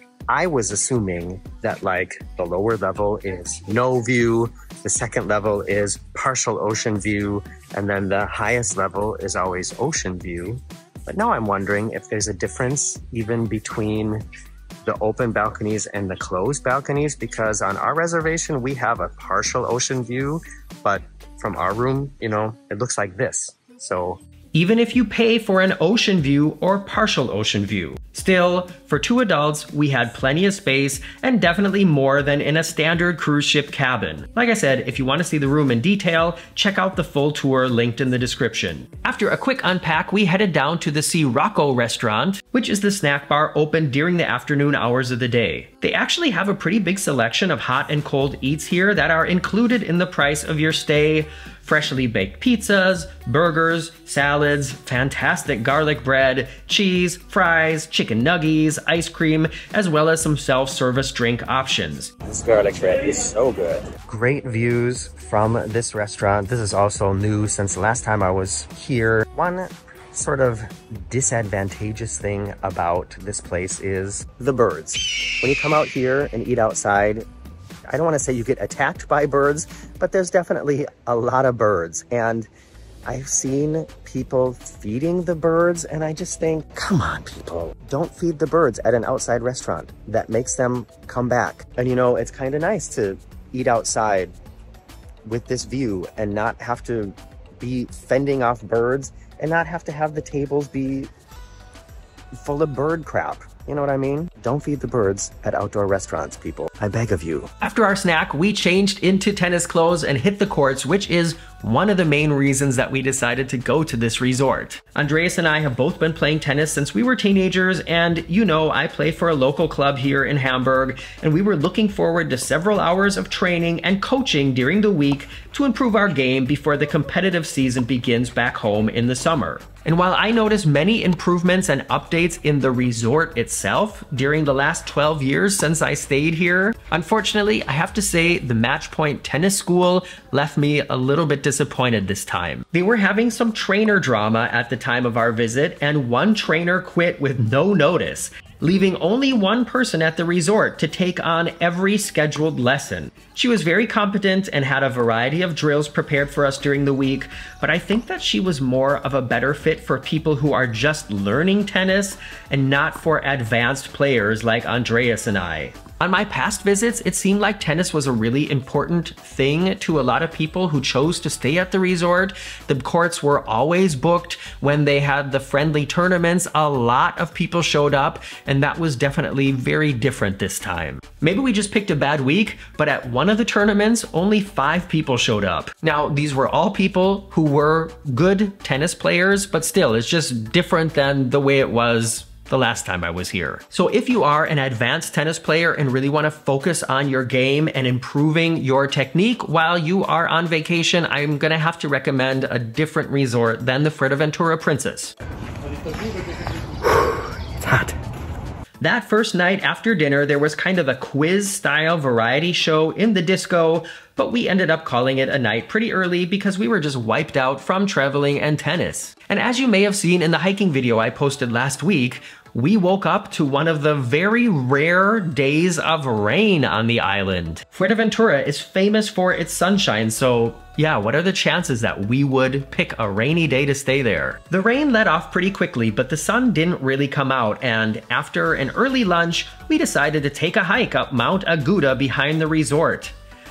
I was assuming that like the lower level is no view, the second level is partial ocean view, and then the highest level is always ocean view. But now I'm wondering if there's a difference even between the open balconies and the closed balconies because on our reservation we have a partial ocean view, but from our room, you know, it looks like this. So even if you pay for an ocean view or partial ocean view. Still, for two adults, we had plenty of space and definitely more than in a standard cruise ship cabin. Like I said, if you want to see the room in detail, check out the full tour linked in the description. After a quick unpack, we headed down to the Sirocco restaurant, which is the snack bar open during the afternoon hours of the day. They actually have a pretty big selection of hot and cold eats here that are included in the price of your stay freshly baked pizzas, burgers, salads, fantastic garlic bread, cheese, fries, chicken nuggies, ice cream, as well as some self-service drink options. This garlic bread is so good. Great views from this restaurant. This is also new since the last time I was here. One sort of disadvantageous thing about this place is the birds. When you come out here and eat outside, I don't want to say you get attacked by birds, but there's definitely a lot of birds. And I've seen people feeding the birds, and I just think, come on, people, don't feed the birds at an outside restaurant. That makes them come back. And you know, it's kind of nice to eat outside with this view and not have to be fending off birds and not have to have the tables be full of bird crap. You know what I mean? Don't feed the birds at outdoor restaurants, people. I beg of you. After our snack, we changed into tennis clothes and hit the courts, which is one of the main reasons that we decided to go to this resort. Andreas and I have both been playing tennis since we were teenagers, and you know, I play for a local club here in Hamburg, and we were looking forward to several hours of training and coaching during the week to improve our game before the competitive season begins back home in the summer. And while I noticed many improvements and updates in the resort itself during the last 12 years since I stayed here, unfortunately, I have to say the Matchpoint Tennis School left me a little bit disappointed this time. They were having some trainer drama at the time of our visit, and one trainer quit with no notice leaving only one person at the resort to take on every scheduled lesson. She was very competent and had a variety of drills prepared for us during the week, but I think that she was more of a better fit for people who are just learning tennis and not for advanced players like Andreas and I. On my past visits, it seemed like tennis was a really important thing to a lot of people who chose to stay at the resort. The courts were always booked. When they had the friendly tournaments, a lot of people showed up, and that was definitely very different this time. Maybe we just picked a bad week, but at one of the tournaments, only five people showed up. Now, these were all people who were good tennis players, but still, it's just different than the way it was the last time I was here. So if you are an advanced tennis player and really want to focus on your game and improving your technique while you are on vacation, I'm gonna have to recommend a different resort than the Fuerteventura Princess. it's hot. That first night after dinner, there was kind of a quiz style variety show in the disco, but we ended up calling it a night pretty early because we were just wiped out from traveling and tennis. And as you may have seen in the hiking video I posted last week, we woke up to one of the very rare days of rain on the island. Fuerteventura is famous for its sunshine, so yeah, what are the chances that we would pick a rainy day to stay there? The rain let off pretty quickly, but the sun didn't really come out, and after an early lunch, we decided to take a hike up Mount Aguda behind the resort.